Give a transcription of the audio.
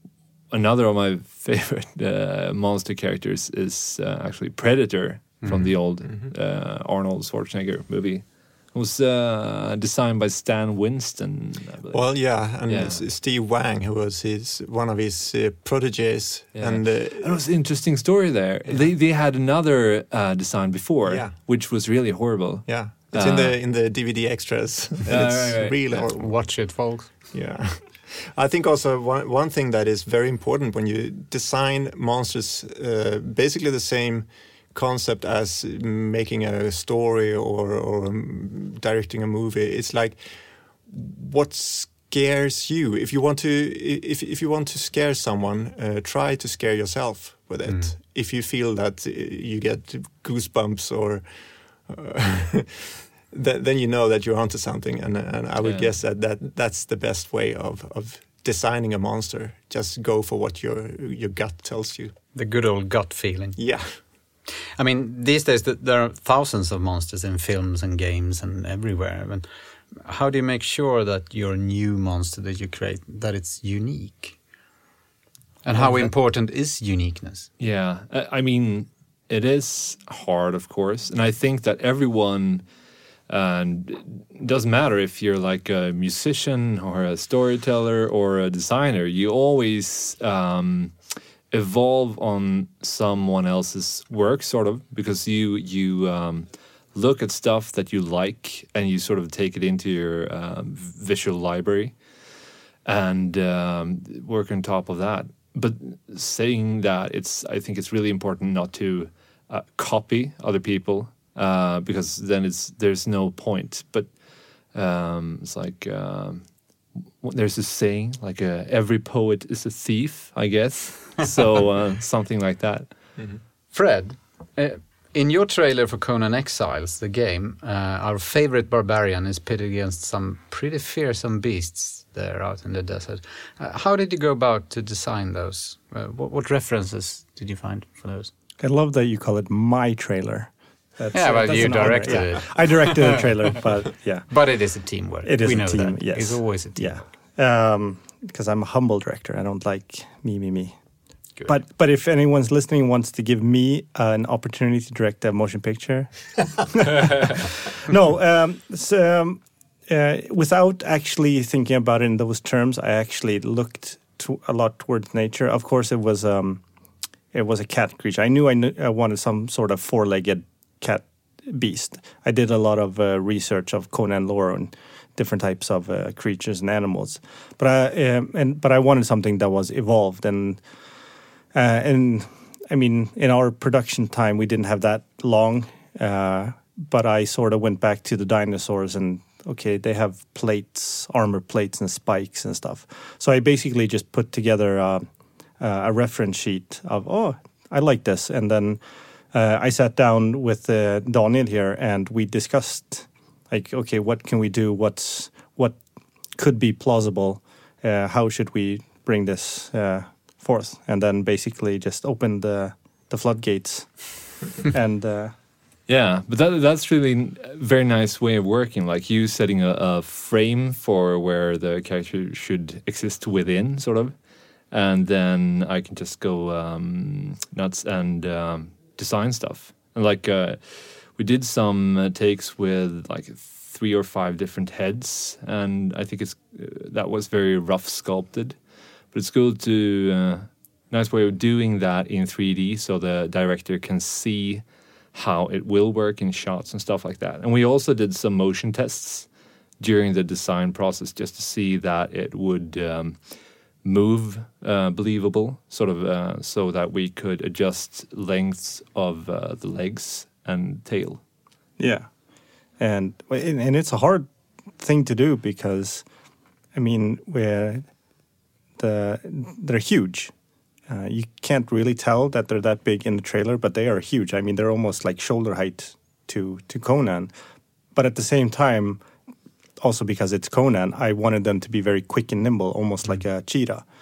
another of my favorite uh, monster characters is uh, actually Predator from the old uh, Arnold Schwarzenegger movie. It was uh, designed by Stan Winston. I believe. Well, yeah, and Yeah. Steve Wang, who was his one of his uh, proteges, Yeah. and uh, It was an interesting story there. They they had another uh, design before, Yeah. which was really horrible. yeah, it's in Uh, the in the DVD extras. And Yeah, it's right, right. really Yeah, horrible. Watch it, folks. Yeah. I think also one, one thing that is very important when you design monsters, uh, basically the same concept as making a story or, or directing a movie. It's like what scares you. If you want to, if if you want to scare someone, uh, try to scare yourself with it. If you feel that you get goosebumps or. Uh, then, then you know that you're onto something, and and I would Yeah. guess that, that that's the best way of of designing a monster. Just go for what your your gut tells you. The good old gut feeling. Yeah, I mean, these days th- there are thousands of monsters in films and games and everywhere. But how do you make sure that your new monster that you create that it's unique? And how important is uniqueness? Yeah, I I mean, it is hard, of course, and I think that everyone. And it doesn't matter if you're like a musician or a storyteller or a designer. You always um, evolve on someone else's work, sort of, because you you um, look at stuff that you like and you sort of take it into your um, visual library and um, work on top of that. But saying that, it's I think it's really important not to uh, copy other people uh, because then it's there's no point. But um, it's like um, there's a saying like uh, every poet is a thief, I guess. so uh, something like that. Fred, uh, in your trailer for Conan Exiles, the game, uh, our favorite barbarian is pitted against some pretty fearsome beasts there out in the desert. Uh, how did you go about to design those? Uh, what, what references did you find for those? I love that you call it my trailer. That's, Yeah, but that's you an honor, directed yeah. it. I directed the trailer, but yeah, But it is a teamwork. it is we a know team. That. Yes, It's always a team. Yeah, because I'm a humble director. I don't like me, me, me. Good. But but if anyone's listening wants to give me uh, an opportunity to direct a motion picture, no. Um, so, um, uh, without actually thinking about it in those terms, I actually looked to, a lot towards nature. Of course, it was um, it was a cat creature. I knew I, knew I wanted some sort of four-legged cat beast. I did a lot of uh, research of Conan lore and different types of uh, creatures and animals, but I um, and but I wanted something that was evolved and uh, and I mean in our production time we didn't have that long, uh, but I sort of went back to the dinosaurs and okay they have plates, armor plates and spikes and stuff. So I basically just put together. Uh, uh, a reference sheet of oh I like this, and then uh, I sat down with uh, Daniel here and we discussed like okay what can we do what's what could be plausible how should we bring this forth and then basically just open the the floodgates and uh, Yeah, but that that's really a very nice way of working. Like you setting a, a frame for where the character should exist within, sort of, and then I can just go um, nuts and um, design stuff. And like uh, we did some uh, takes with like three or five different heads, and I think it's uh, that was very rough sculpted, but it's good to. Uh, Nice way of doing that in 3D, so the director can see how it will work in shots and stuff like that. And we also did some motion tests during the design process just to see that it would um, move uh, believable, sort of, uh, so that we could adjust lengths of uh, the legs and tail. Yeah, and and it's a hard thing to do because, I mean, where the they're huge. Uh, you can't really tell that they're that big in the trailer, but they are huge. I mean, they're almost like shoulder height to to Conan. But at the same time, also because it's Conan, I wanted them to be very quick and nimble, almost like a cheetah.